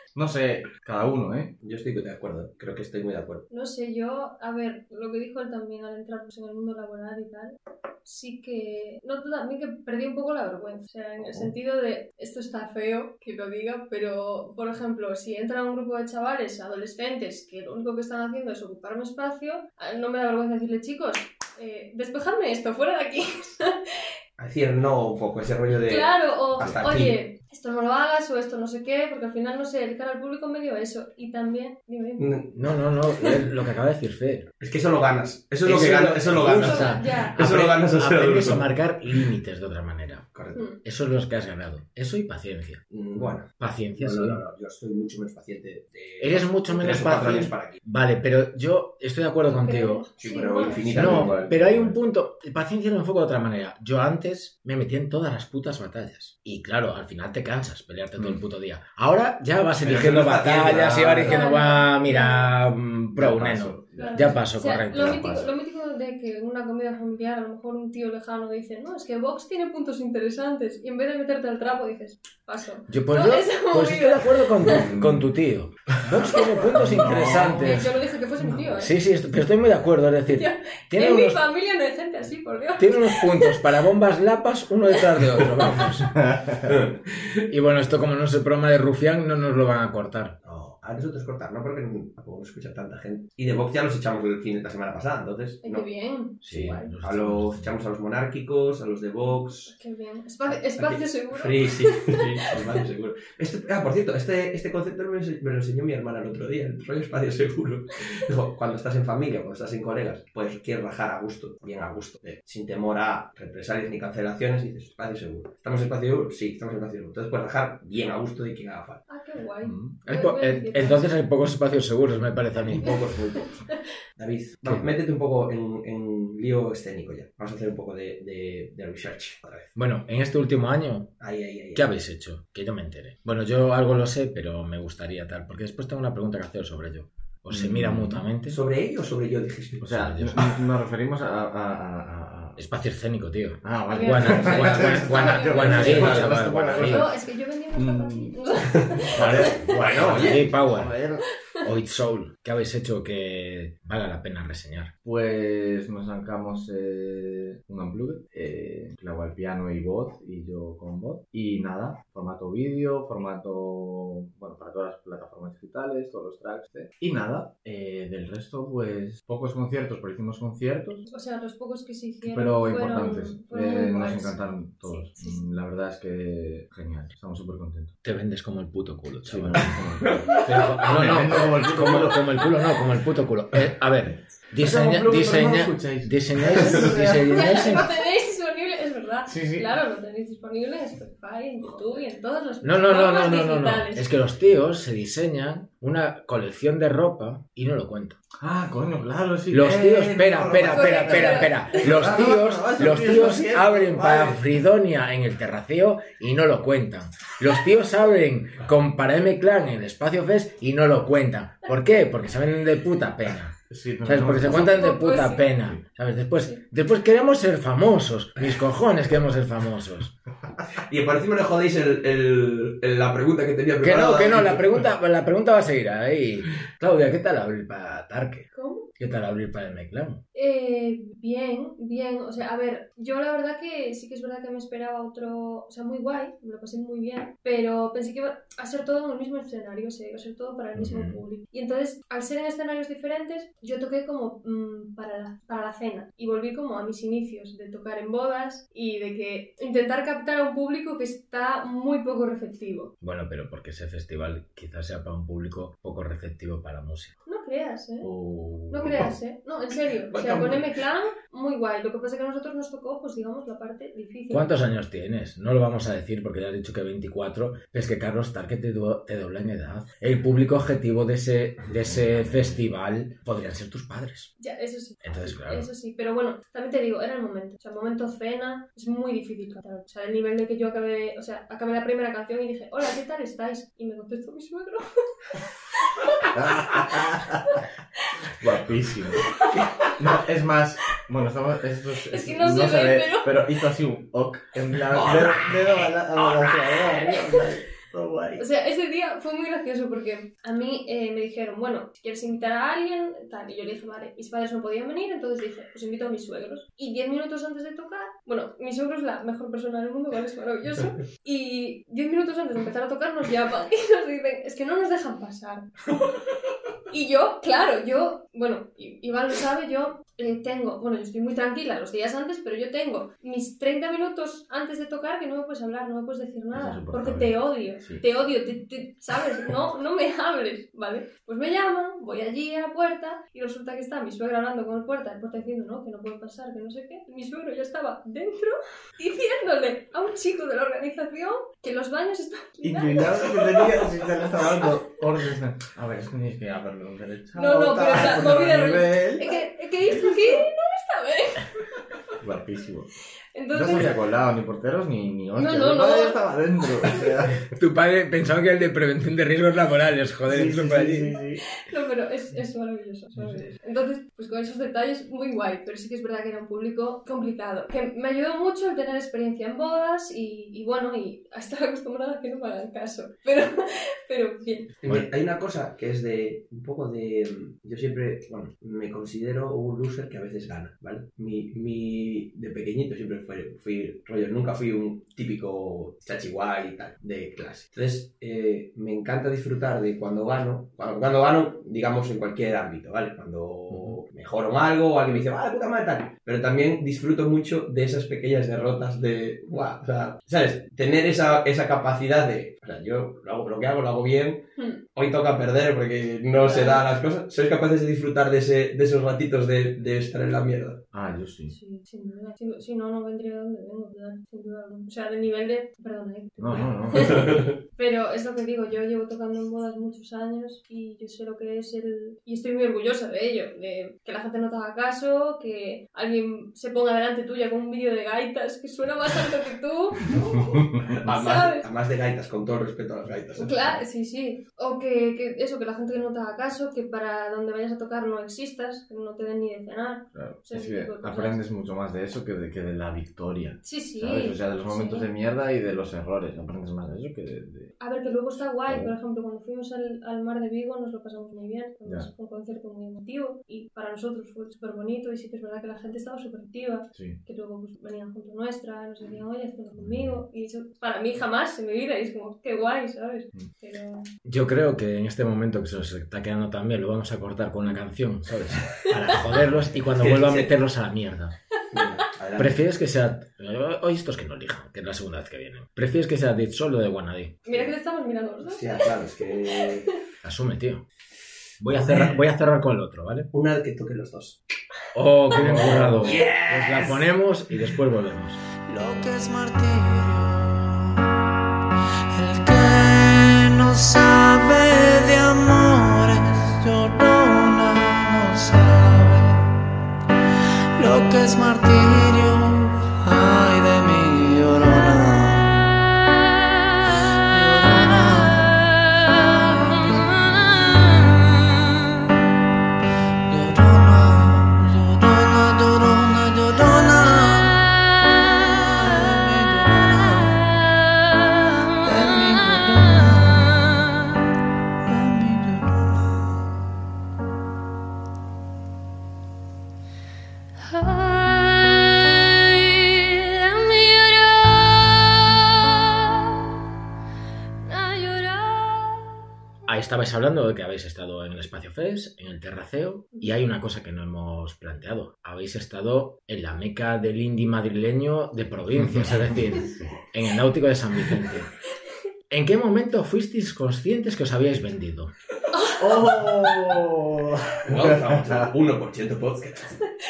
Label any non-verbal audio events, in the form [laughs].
No sé, cada uno, ¿eh? Yo estoy de acuerdo, creo que estoy muy de acuerdo. No sé, yo, a ver, lo que dijo él también al entrarnos en el mundo laboral y tal, sí que. Noto también que perdí un poco la vergüenza. O sea, en el Ojo. sentido de. Esto está feo que lo diga, pero, por ejemplo, si entra un grupo de chavales, adolescentes, que lo único que están haciendo es ocuparme espacio, a- no me da vergüenza decirle, chicos, eh, despejadme esto, fuera de aquí. A decir no un poco, ese rollo de... [laughs] Claro, o hasta aquí. oye, esto no lo hagas o esto no sé qué, porque al final, no sé, el cara al público medio eso. Y también, dime, dime. Mm, No, no, no, es lo que acaba de decir Fer. Es que eso lo ganas, eso es lo Eso que lo- ganas, eso lo ganas. o sea, ya. Eso lo Apre- ganas a ser Aprendes a adulto. marcar límites de otra manera. Correcto. Mm. Eso es lo que has ganado. Eso y paciencia. Mm, Bueno, Paciencia, no, sí. no, no, no, yo soy mucho menos paciente. De... Eres mucho de menos tres o cuatro paciente. años para aquí. Vale, pero yo estoy de acuerdo contigo. Sí, pero bueno. infinita. No, igual. pero hay un punto. Paciencia lo enfoco de otra manera. Yo antes me metía en todas las putas batallas. Y claro, al final te cansas pelearte todo el puto día. Ahora ya vas Pero eligiendo eso no es paciencia, batallas y vas claro. eligiendo, va, mira, mm, pro, neno. Claro. Ya paso, O sea, correcto. lo, ya mítico, paso. lo mítico de que en una comida familiar a lo mejor un tío lejano dice, no, es que Vox tiene puntos interesantes y en vez de meterte al trapo dices, paso. Yo, pues, Toda yo- esa pues estoy de movida. acuerdo con tu, con tu tío. Vox tiene puntos Eh, interesantes. yo no dije que fuese mi tío, ¿eh? Sí, sí, est- pero estoy muy de acuerdo. Es decir, Yo- tiene en mi unos, familia no hay gente así, por Dios. tiene unos puntos para bombas lapas uno detrás de otro. Vamos. Y bueno, esto como no se broma de Rufián, no nos lo van a cortar. No, a nosotros cortar, no porque no- tampoco nos escucha tanta gente. Y de Vox ya los echamos el fin de la semana pasada, entonces. Ay, no. qué bien, Sí, Guay. los A los echamos a los monárquicos, a los de Vox. qué bien. Espacio, espacio Aquí. seguro. Free, [laughs] sí, sí, espacio seguro. Este- ah, por cierto, este, este concepto me, lo ense- me lo enseñó mi hermana el otro día, el rollo espacio seguro. Dijo, cuando estás en familia, cuando estás en colegas, pues quieres rajar a gusto, bien a gusto, eh, sin temor a represalias ni cancelaciones, y dices, espacio seguro. ¿Estamos en espacio seguro? Sí, estamos en espacio seguro. Entonces puedes rajar bien a gusto de quien haga falta. Ah, qué guay. Mm. Hay po- en- entonces hay pocos espacios seguros, me parece a mí. Pocos, muy pocos. David, va, métete un poco en, en lío escénico ya. Vamos a hacer un poco de, de, de research otra vez. Bueno, en este último año, Ahí, ahí, ahí. ¿qué habéis hecho? Que yo me entere. Bueno, yo algo lo sé, pero me gustaría tal, porque después tengo una pregunta que hacer sobre ello. ¿Os se mira Mm. mutuamente? ¿Sobre ello o sobre yo dijiste? O sea, Sí, yo- nos- nos referimos a... a, a- a- a- Espacio escénico, [laughs] tío. Ah, vale. Bien. Guana- gua- gua- guana- Guanagüey, Guana- chaval, Guana- Guanagüey. No, es que yo vendí unos Mm. zapatillos. Vale, bueno, oye. Guanagüey Power. Joder. O It's Soul. ¿Qué habéis hecho que valga la pena reseñar? Pues nos sacamos eh, un unplugged, eh, clavo al piano y voz, y yo con voz. Y nada, formato vídeo, formato, bueno, para todas las plataformas digitales, todos los tracks. eh. Y nada, eh, del resto, pues pocos conciertos, pero hicimos conciertos, O sea, los pocos que se hicieron pero fueron, importantes. fueron Eh, nos guays. [laughs] encantaron todos. Sí, sí, sí. Mm, La verdad es que genial, estamos súper contentos. Te vendes como el puto culo, Sí, chaval. [laughs] bueno, Pero- no, me no, vendo [laughs] como el culo. como, lo- como el culo, no, como el puto culo. Eh, a ver, Es un diseña, unplugged, pero no lo diseña, [laughs] escucháis. diseñáis, diseñáis en- Lo tenéis disponible, es verdad. Sí, sí. Claro, lo tenéis disponible en Spotify, en YouTube y en todas las No, no, no, no, plataformas no, no, no. digitales. Es que los tíos se diseñan una colección de ropa y no lo cuentan. Ah, coño, claro, sí. Los Eh, tíos, no, espera, no, espera, no, espera, no, espera, no, [laughs] espera. Los Ah, tíos, ah, los tío, tíos lo siento, abren para vale. Fridonia en el terraceo y no lo cuentan. Los tíos abren con para M Clan en el espacio Fest y no lo cuentan. ¿Por qué? Porque se venden de puta pena. Sí, no, ¿Sabes? no, Porque se no. cuentan de Pues puta sí. pena. ¿Sabes? Después, Sí. después queremos ser famosos. Mis cojones queremos ser famosos. Y por encima le jodéis el, el- el- la pregunta que tenía Que preparada. no, que no, [laughs] la pregunta, la pregunta va a seguir ahí. Claudia, ¿qué tal abrir para Tarque? ¿Cómo? ¿Qué tal abrir para el Meclán? Eh, bien, bien. O sea, a ver, yo la verdad que sí que es verdad que me esperaba otro. O sea, muy guay, me lo pasé muy bien. Pero pensé que iba a ser todo en el mismo escenario, o sea, iba a ser todo para el mismo Ujú. público. Y entonces, al ser en escenarios diferentes, yo toqué como mm, para, la, para la cena. Y volví como a mis inicios de tocar en bodas y de que intentar captar a un público que está muy poco receptivo. Bueno, pero porque ese festival quizás sea para un público poco receptivo para la música. No creas, ¿eh? Oh. No creas, ¿eh? No, en serio. O Vaya, sea, con hombre. M-Clan, muy guay. Lo que pasa es que a nosotros nos tocó, pues digamos, la parte difícil. ¿Cuántos años tienes? No lo vamos a decir porque ya has dicho que 24, pero es que Carlos Tarque te, du- te dobla en edad. El público objetivo de ese, de ese festival podrían ser tus padres. Ya, eso sí. Entonces, claro. Eso sí, pero bueno, también te digo, era el momento. O sea, el momento cena es muy difícil cantar. O sea, el nivel de que yo acabé, o sea, acabé la primera canción y dije, hola, ¿qué tal estáis? Y me contestó mi suegro. [laughs] Guapísimo. No, es más, bueno, estamos. Esto es, Es que no se ve, pero- Oh, hizo así un ok en plan. dedo- dedo a la- a la- hacia arriba, todo guay. O sea, ese día fue muy gracioso porque a mí eh, me dijeron, bueno, si quieres invitar a alguien, tal. Y yo le dije, vale, mis padres no podían venir, entonces dije, pues invito a mis suegros. Y diez minutos antes de tocar, bueno, mi suegro es la mejor persona del mundo, ¿vale? Es maravilloso. Y diez minutos antes de empezar a tocar nos llaman [laughs] y nos dicen, es que no nos dejan pasar. Y yo, claro, yo, bueno, I- Iván lo sabe, yo eh, tengo, bueno, yo estoy muy tranquila los días antes, pero yo tengo mis 30 minutos antes de tocar que no me puedes hablar, no me puedes decir nada, insoportable. porque te odio, Sí. te odio, te, te- ¿sabes? No, no me hables, ¿vale? Pues me llaman, voy allí a la puerta y resulta que está mi suegra hablando con el puerta, el puerta diciendo, no, que no puedo pasar, que no sé qué. Mi suegro ya estaba dentro [laughs] diciéndole a un chico de la organización que los baños están... Y que ya lo que tenía, si te le estaba dando órdenes. de, A ver, es que tienes que hablarlo un derecho. No, no, pero tal, esa ponerlo movida a rollo- nivel. Es que, es que esto aquí no está bien. Guapísimo. No Entonces... se había colado ni porteros ni, ni hostias. no, Mi padre no. estaba dentro. O sea, Tu padre pensaba que era el de prevención de riesgos laborales, joder, sí, eso sí, por sí, allí. sí, sí. No, pero es, es maravilloso, es maravilloso. Entonces, pues con esos detalles, muy guay, pero sí que es verdad que era un público complicado. Que me ayudó mucho el tener experiencia en bodas y, y bueno, y [laughs] a estar acostumbrada a que no me hagan caso. Pero, pero bien. Bueno. Hay una cosa que es de un poco de. Yo siempre, bueno, me considero un loser que a veces gana, ¿vale? Mi, mi de pequeñito siempre fue, fui rollo, nunca fui un típico chachiguay y tal, de clase. Entonces, eh, me encanta disfrutar de cuando gano, cuando, cuando gano, digamos, en cualquier ámbito, ¿vale? Cuando mejoro en algo o alguien me dice, ¡ah, puta madre! Tal. Pero también disfruto mucho de esas pequeñas derrotas de, ¡guau! O sea, ¿sabes? Tener esa, esa capacidad de, o sea, yo lo, hago, lo que hago lo hago bien Hmm. hoy toca perder porque no se dan las cosas. ¿Sois capaces de disfrutar de, ese, de esos ratitos de, de estar en la mierda? Ah, yo sí. Sí, sin duda. Si, no- si no, no vendría donde vengo, claro, sin duda alguna. O sea, el nivel de... Perdón, ahí. No, no, no. Pero es lo que digo, yo llevo tocando en bodas muchos años y yo sé lo que es el... Y estoy muy orgullosa de ello, de que la gente no te haga caso, que alguien se ponga delante tuya con un vídeo de gaitas que suena más alto que [laughs] tú. Además, ¿Sabes? además de gaitas, con todo el respeto a las gaitas. ¿eh? Claro, sí, sí. O que, que eso, que la gente no te haga caso, que para donde vayas a tocar no existas, que no te den ni de cenar. Claro. Sí, Es sí, que tipo de cosas. aprendes mucho más de eso que de, que de la victoria. Sí, sí. ¿Sabes? O sea, de los momentos sí. de mierda y de los errores. Aprendes más de eso que de. de- A ver, que luego está guay, por ejemplo, cuando fuimos al, al mar de Vigo nos lo pasamos muy bien, fue Ya. un concierto muy emotivo y para nosotros fue súper bonito y sí que es verdad que la gente estaba súper activa, Sí. que luego pues, venían junto a nuestra, nos decían, oye, hazlo conmigo, y eso para mí jamás en mi vida, y es como, qué guay, ¿sabes? Mm. Pero Yo creo que en este momento que se nos está quedando tan bien, lo vamos a cortar con una canción, ¿sabes? Para joderlos y cuando [laughs] Sí, vuelva a sí. meterlos a la mierda. Venga, adelante. ¿Prefieres que sea. Hoy estos que no elijan, que es la segunda vez que vienen. ¿Prefieres que sea de solo de Wanadi? mira que te estamos mirando los O dos. sea, ah, claro, es que. Asume, tío. Voy a, cerrar, voy a cerrar con el otro, ¿vale? Una que toquen los dos. Oh, qué bien currado. Pues la ponemos y después volvemos. lo que es martirio, el que no sabe de amores, llorona no sabe lo que es martirio, ay de mi llorona, llorona, llorona, llorona, llorona. Ahí estabais hablando de que habéis estado en el Espacio Fest, en el Terraceo, y hay una cosa que no hemos planteado. Habéis estado en la meca del indie madrileño de provincias, es decir, en el Náutico de San Vicente. ¿En qué momento fuisteis conscientes que os habíais vendido? ¡Oh! Wow, estamos a 1% podcast.